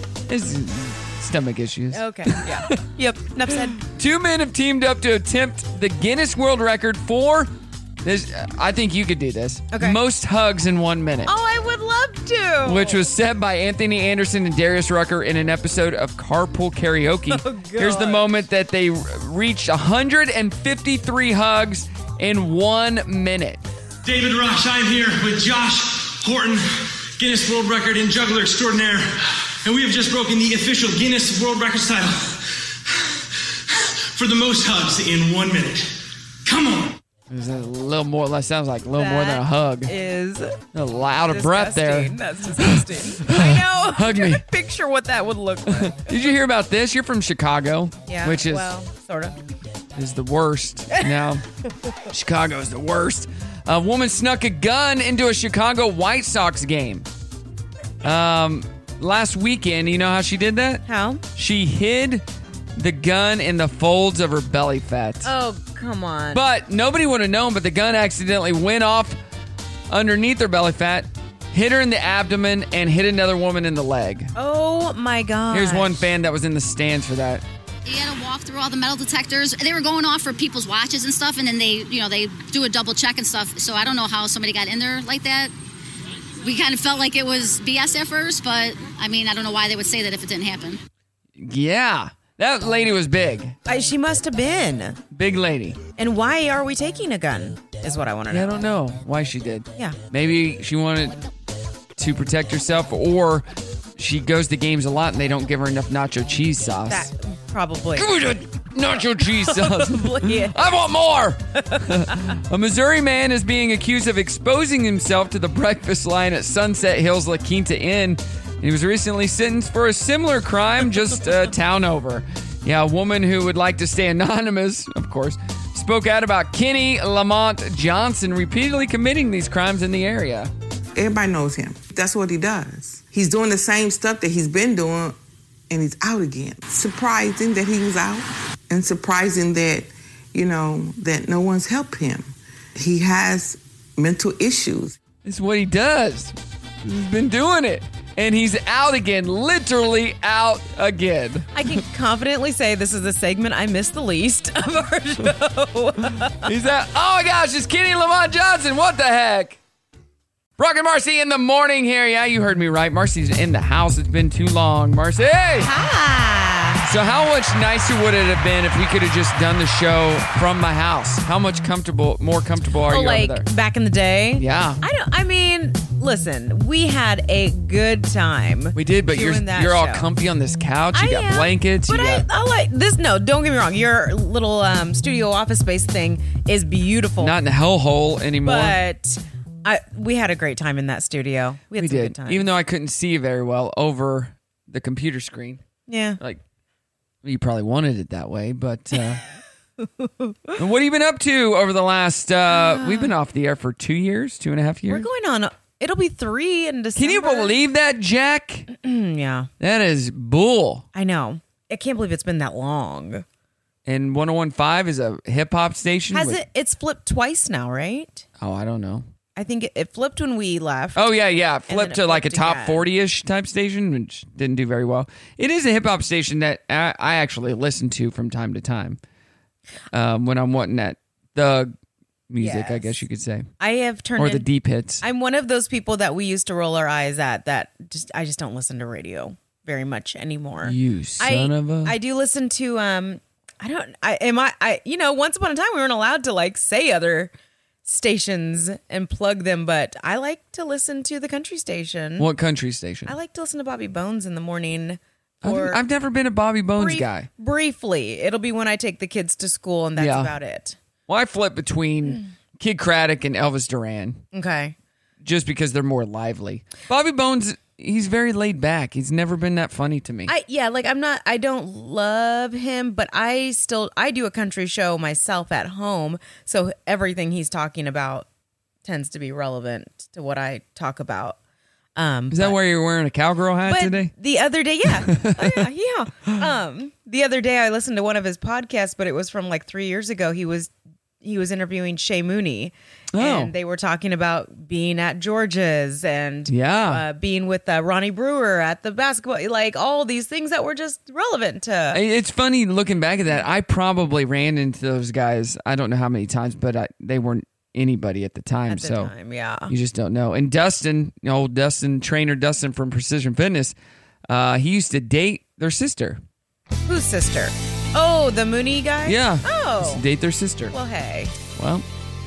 It's stomach issues. Okay. Yeah. yep. Enough said. Two men have teamed up to attempt the Guinness World Record for this. uh, I think you could do this. Okay. Most hugs in one minute. Oh, I would love to. Which was said by Anthony Anderson and Darius Rucker in an episode of Carpool Karaoke. Oh, Here's the moment that they r- reached 153 hugs in one minute. David Rush, I'm here with Josh Horton, Guinness World Record and juggler extraordinaire, and we have just broken the official Guinness World Record title for the most hugs in one minute. Come on. There's a little more. That sounds like a little more than a hug. Is a little out of breath there. disgusting. That's disgusting. I know. Hug I'm trying me. to Picture what that would look like. Did you hear about this? You're from Chicago, Yeah. which is well, sort of. is the worst. Now, Chicago is the worst. A woman snuck a gun into a Chicago White Sox game. Um, last weekend, you know how she did that? How? She hid the gun in the folds of her belly fat. Oh, come on. But nobody would have known, but the gun accidentally went off underneath her belly fat, hit her in the abdomen, and hit another woman in the leg. Oh my god. Here's one fan that was in the stands for that. You had to walk through all the metal detectors. They were going off for people's watches and stuff, and then they, you know, they do a double check and stuff. So I don't know how somebody got in there like that. We kind of felt like it was BS at first, but I mean, I don't know why they would say that if it didn't happen. Yeah. That lady was big. I, she must have been. Big lady. And why are we taking a gun? Is what I want to Yeah, I know. don't know why she did. Yeah. Maybe she wanted to protect herself, or she goes to games a lot and they don't give her enough nacho cheese sauce. That probably. Give me the nacho cheese sauce. Yeah. I want more. a Missouri man is being accused of exposing himself to the breakfast line at Sunset Hills La Quinta Inn. He was recently sentenced for a similar crime just a town over. Yeah, a woman who would like to stay anonymous, of course, spoke out about Kenny Lamont Johnson repeatedly committing these crimes in the area. Everybody knows him. That's what he does. He's doing the same stuff that he's been doing, and he's out again. Surprising that he was out, and surprising that, you know, that no one's helped him. He has mental issues. This is what he does. He's been doing it. And he's out again, literally out again. I can confidently say this is the segment I miss the least of our show. He's that? Oh my gosh, it's Kenny Lamont Johnson. What the heck? Brock and Marcy in the morning here. Yeah, you heard me right. Marcy's in the house. It's been too long. Marcy. Ah. So how much nicer would it have been if we could have just done the show from my house? How much comfortable, more comfortable are Well, you like over there? back in the day. Yeah. I don't. I mean, listen, we had a good time. We did, but you're doing that you're all show. comfy on this couch. You I got am, blankets. But you I, got, I like this. No, don't get me wrong. Your little um, studio office space thing is beautiful. not in the hellhole anymore. but I, we had a great time in that studio. We had we some good did, time. even though I couldn't see very well over the computer screen. yeah. Like you probably wanted it that way, but. Uh, and what have you been up to over the last? Uh, we've been off the air for two years, two and a half We're years. going on. It'll be three in December. Mm, Can you believe that, Jack? Yeah, That is bull. I know. I can't believe it's been that long. And 1015 is a hip hop station. Has with- it? It's flipped twice now, right? Oh, I don't know. I think it, it flipped when we left. Oh yeah, yeah. It then Flipped it to like a flipped top again. forty ish type station, which didn't do very well. It is a hip hop station that I, I actually listen to from time to time um, when I'm wanting that the music, I Yes. guess you could say, I have turned or the in- deep hits. I'm one of those people that we used to roll our eyes at. That just I just don't listen to radio very much anymore. you son I, of a! I do listen to um I don't I am I I you know once upon a time we weren't allowed to like say other stations and plug them but I like to listen to the country station. what country station? I like to listen to Bobby Bones in the morning I've, or I've never been a Bobby Bones brief- guy. Briefly, it'll be when I take the kids to school and that's Yeah. about it. Well, I flip Mm. between Kid Craddock and Elvis Duran Okay. just because they're more lively. Bobby Bones, he's very laid back. He's never been that funny to me. I yeah, like I'm not I don't love him, but I still I do a country show myself at home, so everything he's talking about tends to be relevant to what I talk about. Um Is that why you're wearing a cowgirl hat but today? the other day, yeah. Oh, yeah, yeah. Um the other day I listened to one of his podcasts, but it was from like 3 years ago. He was he was interviewing Shay Mooney Oh. and they were talking about being at George's and Yeah. uh, being with uh, Ronnie Brewer at the basketball, like all these things that were just relevant to. I- It's funny looking back at that. I probably ran into those guys. I don't know how many times, but I, they weren't anybody at the time. At the so time, yeah. you just don't know. And Dustin, old Dustin, trainer Dustin from Precision Fitness, uh, he used to date their sister. Whose sister? Oh, the Mooney guy? Yeah, He used Oh. to date their sister. Well, hey. Well,